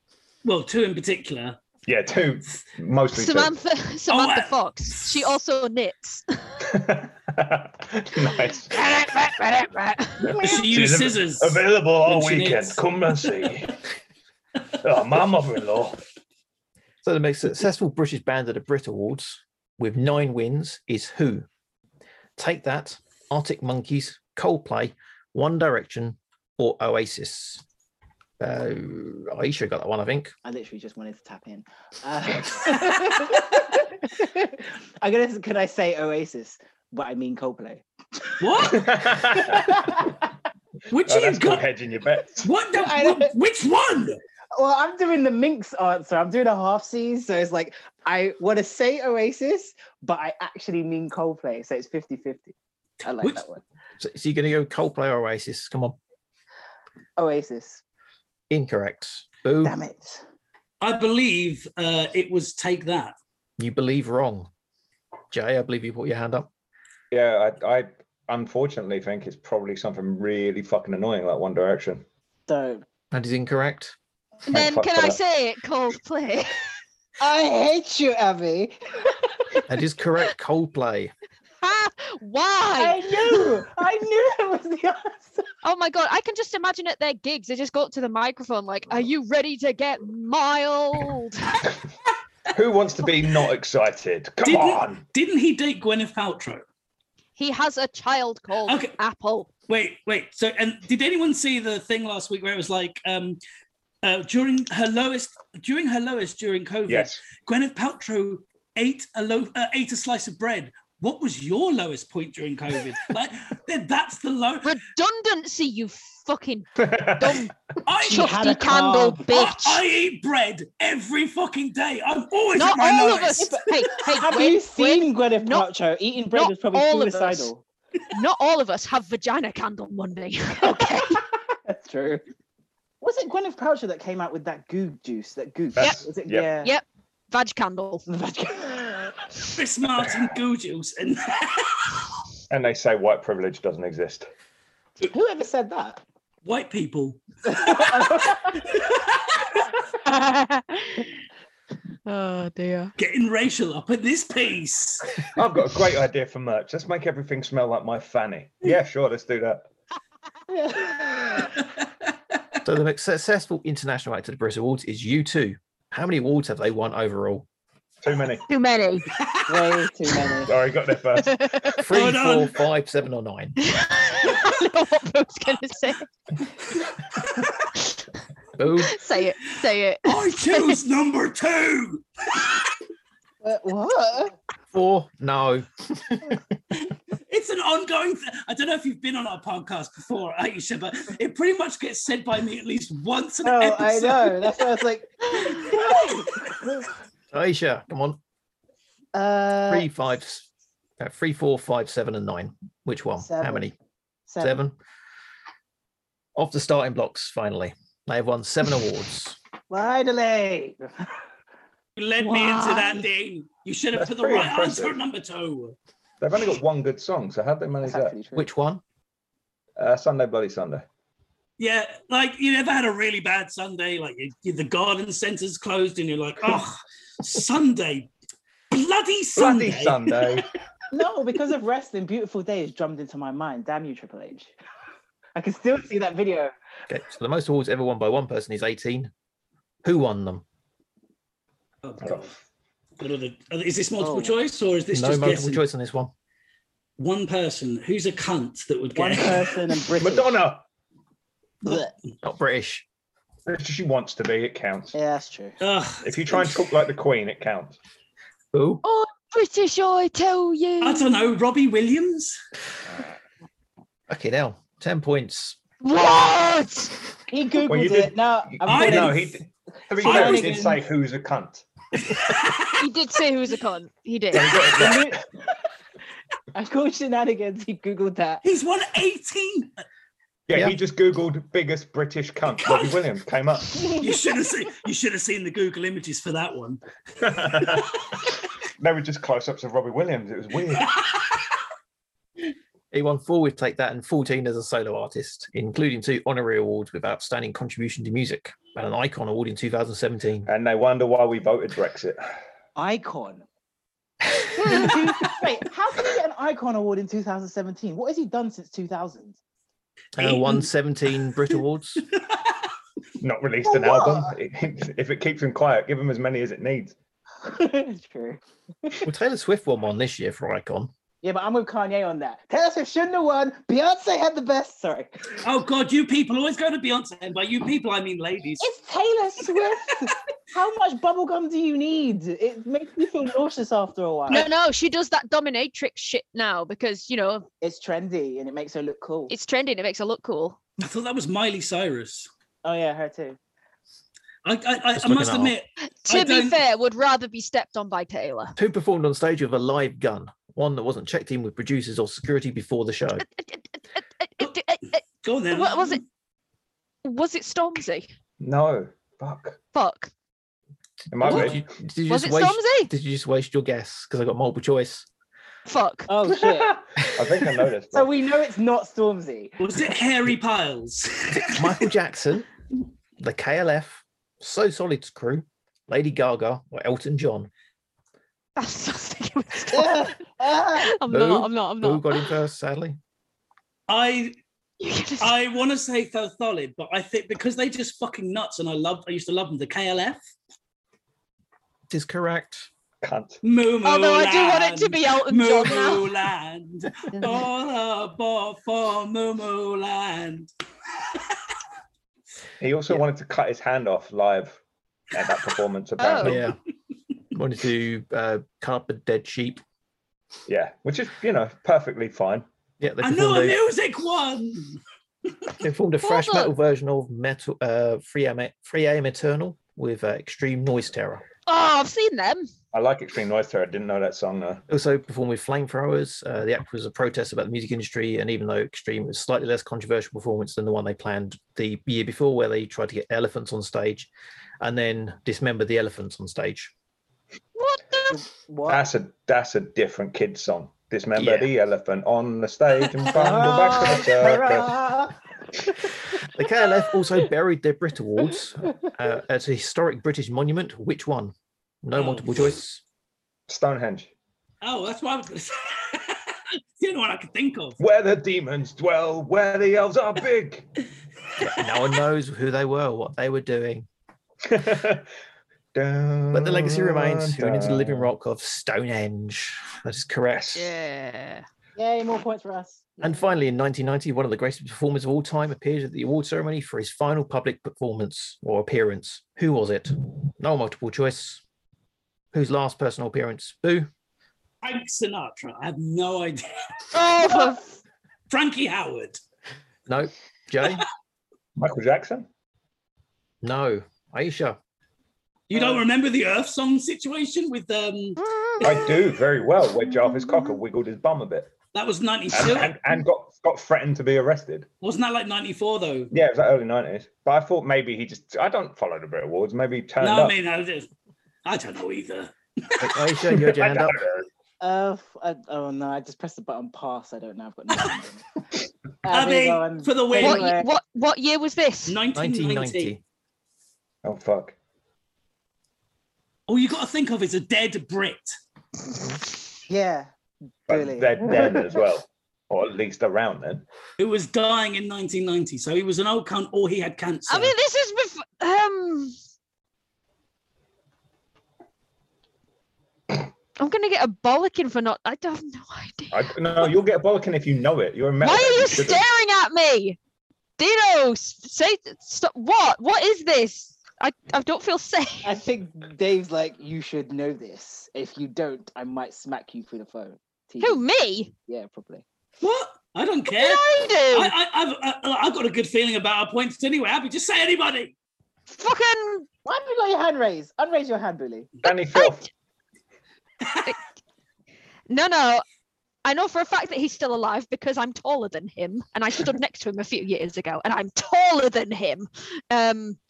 Well, two in particular. Yeah, two, mostly Samantha Samantha Oh, uh, Fox. She also knits. two. nice. She She's used a- scissors. Available all When she weekend. needs. Come and see. oh, my mother-in-law. Oh, So the most successful British band at the Brit Awards with nine wins is Who? Take That, Arctic Monkeys, Coldplay, One Direction, or Oasis. Uh, Aisha got that one, I think. I literally just wanted to tap in. Uh, I'm gonna. Could I say Oasis? But I mean Coldplay. What? well, Which Oh, you that's called got? hedging your bets. What the? I don't- wh- Which one? I'm doing the Minx answer. I'm doing a half C, so it's like I want to say Oasis, but I actually mean Coldplay. So it's 50-50. I like Which- that one. So, so you're going to go Coldplay or Oasis? Come on. Oasis. Incorrect. Boo. Damn it. I believe uh, it was Take That. You believe wrong. Jay, I believe you put your hand up. Yeah, I, I unfortunately think it's probably something really fucking annoying like One Direction. Don't. That is incorrect. Thank then fuck can for I that. say it? Coldplay. I Oh. hate you, Abby. That is correct. Coldplay. Ha! Why? I knew. I knew that was the answer. Oh my god! I can just imagine at their gigs, they just go up to the microphone like, "Are you ready to get mild?" Who wants to be not excited? Come Didn't- on. Didn't he date Gwyneth Paltrow? he has a child called Okay. Apple. Wait, wait. So, and did anyone see the thing last week where it was like um, uh, during her lowest, during her lowest during COVID, Yes. Gwyneth Paltrow ate a loaf, uh, ate a slice of bread. What was your lowest point during COVID? like, then that's the low. Redundancy, you fucking Don't dumb I, She had a Oh, chusty candle carb. I, bitch. I eat bread every fucking day. I'm always Not at my all of lowest. us. Hey, hey, Have wait, you wait. seen Gwyneth not- Paltrow? Eating bread not was probably all of us. suicidal. Not all of us have vagina candle Monday. Okay. That's true. Was it Gwyneth Paltrow that came out with that goo juice? That goo? That's- Was it? yep. Yeah. Yep. Vag candle. Chris Martin goo juice and And they say white privilege doesn't exist. Whoever said that? white people. oh dear. Getting racial up at this piece. I've got a great idea for merch. Let's make everything smell like my fanny. Yeah, sure, let's do that. So the most successful international act at the Brit Awards is U2. How many awards have they won overall? Too many. Too many. Way too many. Sorry, got there first. Three, Hold four, on. five, seven, or nine. I know what I was gonna say. Boo. Say it. Say it. I choose number two. But what? Four. No. It's an ongoing. Th- I don't know if you've been on our podcast before, Aisha, but it pretty much gets said by me at least once an No, Oh, I episode. know. That's why I was like, Aisha, come on. uh, Three, five, s- uh, three, four, five, seven, and nine. Which one? How Seven. many? seven. Off the starting blocks, finally. They have won seven awards. Why delay? You led me into Why? that, Dean. You should have That's put the pretty right impressive. answer at number two. They've only got one good song, so how'd they manage That's that? actually true. Which one? Uh, Sunday Bloody Sunday. Yeah, like you never had a really bad Sunday. Like you, you- the garden centre's closed, and you're like, oh, Sunday, bloody Sunday. Bloody Sunday. No, because of wrestling, beautiful day is drummed into my mind. Damn you, Triple H. I can still see that video. Okay, so the most awards ever won by one person is 18. Who won them? Oh, God. What are the- are- is this multiple Oh. choice or is this no just multiple guessing? choice on this one. One person. Who's a cunt that would One get? person and British. Madonna. Blech. Not British. She wants to be, it counts. Yeah, that's true. Ugh, If you try and talk like the Queen, it counts. Who? British, I tell you. I don't know, Robbie Williams. Okay, now 10 points. What? He googled you it. did- No, you- I'm I gonna- no, didn't- he did. To be I fair, he didn't- did say who's a cunt. He did say who was a con. He did. Yeah, he got it right. I knew- I called shenanigans. He googled that. He's won 18. Yeah, Yeah. he just googled biggest British cunt. Robbie Williams came up. You should have seen. You should have seen the Google images for that one. they were just close-ups of Robbie Williams. It was weird. He won four with Take That and 14 as a solo artist, including two honorary awards with Outstanding Contribution to Music and an Icon Award in 2017. And they wonder why we voted Brexit. Icon. Wait, how can he get an icon award in 2017? What has he done since 2000? Uh, won 17 Brit Awards. Not released For an album. if it keeps him quiet, give him as many as it needs. it's true. Well, Taylor Swift won one this year for Icon. Yeah, but I'm with Kanye on that. Taylor Swift shouldn't have won. Beyonce had the best. Sorry. Oh God, you people always go to Beyonce, and by you people I mean ladies. It's Taylor Swift. How much bubblegum do you need? It makes me feel nauseous after a while. No, no, she does that dominatrix shit now because you know It's trendy and it makes her look cool. it's trending. It makes her look cool. I thought that was Miley Cyrus. oh yeah, her too. I I, I, Just I looking must that up. admit, To be don't- fair, would rather be stepped on by Taylor. Who performed on stage with a live gun, one that wasn't checked in with producers or security before the show. go on then. What was it? Was it Stormzy? No, fuck. Fuck. It might Did be. you, did you Was just it waste, Stormzy? Did you just waste your guess? Because I got multiple choice. Fuck. Oh shit. I think I noticed. so we know it's not Stormzy. Was it Harry Piles? Michael Jackson, the KLF, So Solid's crew, Lady Gaga, or Elton John. I'm not sticking with Stormzy. Ah, ah. I'm Who? not. I'm not. I'm Who not. got in first, sadly? I You're gonna s- I want to say Tho Solid, but I think because they just fucking nuts, and I loved I used to love them. The KLF. It is correct. Cunt. Moo Moo Although I do want it to Land, be Elton Moo John now. Moo Land. Oh, All aboard for Moo Moo Land. He also Yeah. wanted to cut his hand off live at that Oh. performance, apparently. Yeah. Wanted to uh, cut up a dead sheep. Yeah, which is, you know, perfectly fine. Yeah, they I know a performed a, music one. they formed a fresh Hold metal on. version of metal, uh, Free Am, Free Am Eternal with uh, Extreme Noise Terror. Oh, I've seen them. I like Extreme Noise Terror. I didn't know that song, though. also performed with flamethrowers. Uh, the act was a protest about the music industry, and even though extreme was a slightly less controversial performance than the one they planned the year before, where they tried to get elephants on stage and then dismembered the elephants on stage. What the? What? That's a that's a different kid song. Dismember Yeah. the elephant on the stage and bundle back to the circus. Ah, The KLF also buried their Brit Awards uh, as a historic British monument. Which one? No Oh. multiple choice. Stonehenge. Oh, that's what I was going to say. It's the only one I could think of. Where the demons dwell, where the elves are big. No one knows who they were, what they were doing. but But the legacy remains going into the living rock of Stonehenge. That is correct. Yeah. Yay, more points for us. And finally, in 1990, one of the greatest performers of all time appeared at the award ceremony for his final public performance or appearance. Who was it? No multiple choice. Whose last personal appearance? Boo. Frank Sinatra. I have no idea. Oh, for Frankie Howard. No. Jay. Michael Jackson? No. Aisha. You don't Uh, remember the Earth song situation with um I do very well, where Jarvis Cocker wiggled his bum a bit that was and, 92. and, and got, got threatened to be arrested. Wasn't that like 94 though? Yeah, it was the early 90s. But I thought maybe he just, I don't follow the Brit Awards, maybe he turned No, I up. mean I just I don't know either. Aisha, you had your I hand don't up. know. Uh, f- I, oh no, I just pressed the button pass. I don't know. I've got Uh, nothing. I mean, for the win. what, Anyway. y- what? What year was this? 1990. 1990. Oh, fuck. All you got to think of is a dead Brit. Yeah, But really. they're dead as well, or at least around then. who was dying in 1990. So he was an old cunt or he had cancer. I mean, this is before. Um, I'm gonna get a bollocking for not. I don't have no idea. I, no, you'll get a bollocking if you know it. You're a Why metal. are you staring at me, Dino? s- Say stop. What? What is this? I I don't feel safe. I think Dave's like, you should know this. If you don't, I might smack you through the phone. TV. Who me? Yeah, probably. what? I don't What did care. I do? I, I, I've, I, I've got a good feeling about our points anyway. Abby, just say anybody. Fucking. Why have you got your hand raised? Unraise your hand, Billy. Danny Filth. No, no. I know for a fact that he's still alive because I'm taller than him, and I stood next to him a few years ago, and I'm taller than him. Um,